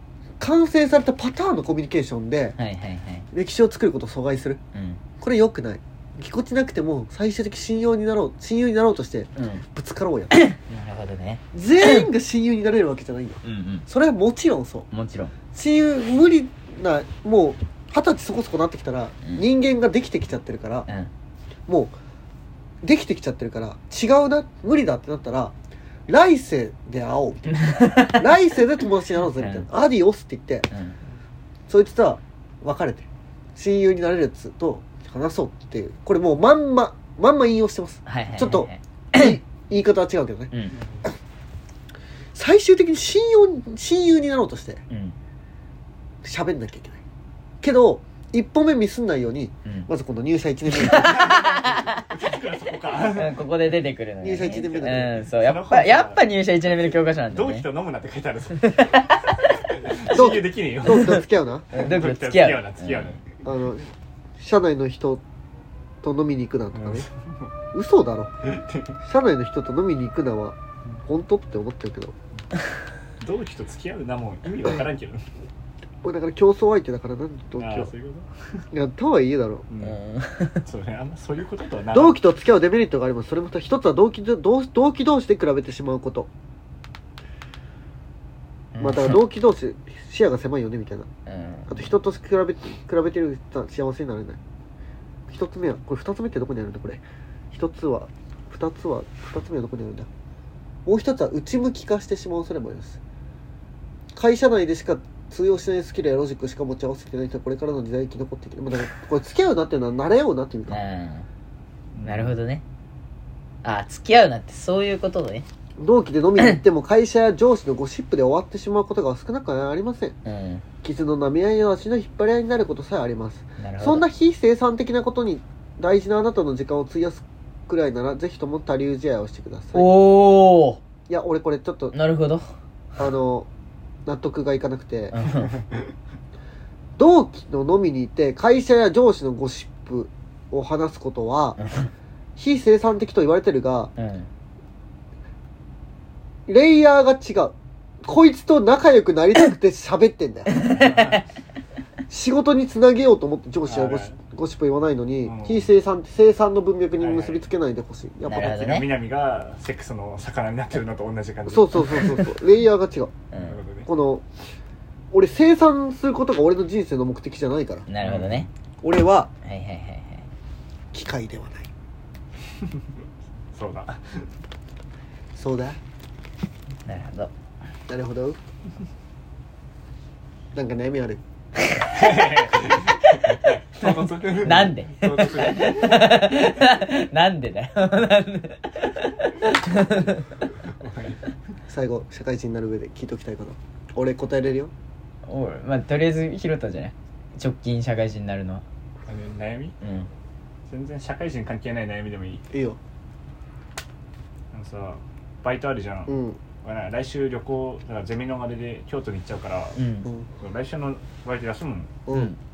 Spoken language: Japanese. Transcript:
完成されたパターンのコミュニケーションではいはい歴史を作ることを阻害するうんこれ良くないぎこちなくても最終的信用になろう親友になろうとしてうんぶつかろう やなるほどね全員が親友になれるわけじゃないようんそれはもちろんそううんもちろん親友無理なもう二十歳そこそこなってきたらうん人間ができてきちゃってるからうんもうできてきちゃってるから違うな無理だってなったら来世で会おうみたいな 来世で友達になろうぜみたいなアディオスって言ってうんそいつとは別れて親友になれるやつと話そうっていうこれもうまんままんま引用してます はいはいはいはいちょっと言い言い方は違うけどねうん最終的に信用親友になろうとしてうん喋んなきゃいけないけど一歩目ミスんないようにうんまずこの入社1年目 そこかうんここで出てくるのよね入社一年目だねうんそうやっぱやっぱ入社1年目の教科書なんだよ同ね期と飲むなって書いてある ぞ同期親友できねえよどうと付き合うなうん同期と付き合うな付き合うなあの社内の人と飲みに行くなとかね、嘘だ ろ社内の人と飲みに行くなは本当って思ってるけど同期と付き合うなもう意味わからんけど俺だから競争相手だから何同期ああはそういうこいやとはいえだろとううんんそれあんまそういうこととはな同期と付き合うデメリットがありますそれも一つは同期同同期同士で比べてしまうこと、まあだから同期同士視野が狭いよねみたいなうんあと人と比べ比べてる人は幸せになれない一つ目はこれ二つ目ってどこにあるんだこれ一つは二つは二つ目はどこにあるんだもう一つは内向き化してしまう恐れもあります会社内でしか通用しないスキルやロジックしか持ち合わせてない人はこれからの時代生き残っていけるまあだからこれ付き合うなっていうのは慣れようなっていうかうんなるほどねあ付き合うなってそういうことね同期で飲みに行っても会社や上司のゴシップで終わってしまうことが少なくはありませんうん傷の舐め合いや足の引っ張り合いになることさえありますなるほどそんな非生産的なことに大事なあなたの時間を費やすくらいならぜひとも他流試合をしてくださいおおいや俺これちょっとなるほ どあの納得がいかなくて同期の飲みにいて会社や上司のゴシップを話すことは非生産的と言われてるがうんレイヤーが違うこいつと仲良くなりたくて喋ってん だよ仕事につなげようと思って上司やゴシあるゴシップ言わないのに、うん非生産生産の文脈に結びつけないでほしい、やっぱなるほど昨日南がセックスの魚になってるのと同じ感じそうそうそうそうそうレイヤーが違ううなるほんどねこの俺生産することが俺の人生の目的じゃないからなるほどね俺ははいはいはいはい機械ではないそ うだそうだなるほどなるほどなんか悩みあるなんで 唐突になんでだよなんで最後社会人になる上で聞いときたいこと俺答えれるよおいまあとりあえず拾ったじゃない直近社会人になるのはあの悩みうん全然社会人関係ない悩みでもいいいいよあのさバイトあるじゃん、うん俺な来週旅行だからゼミのあれで京都に行っちゃうから、うん来週のバイト休むのうんうん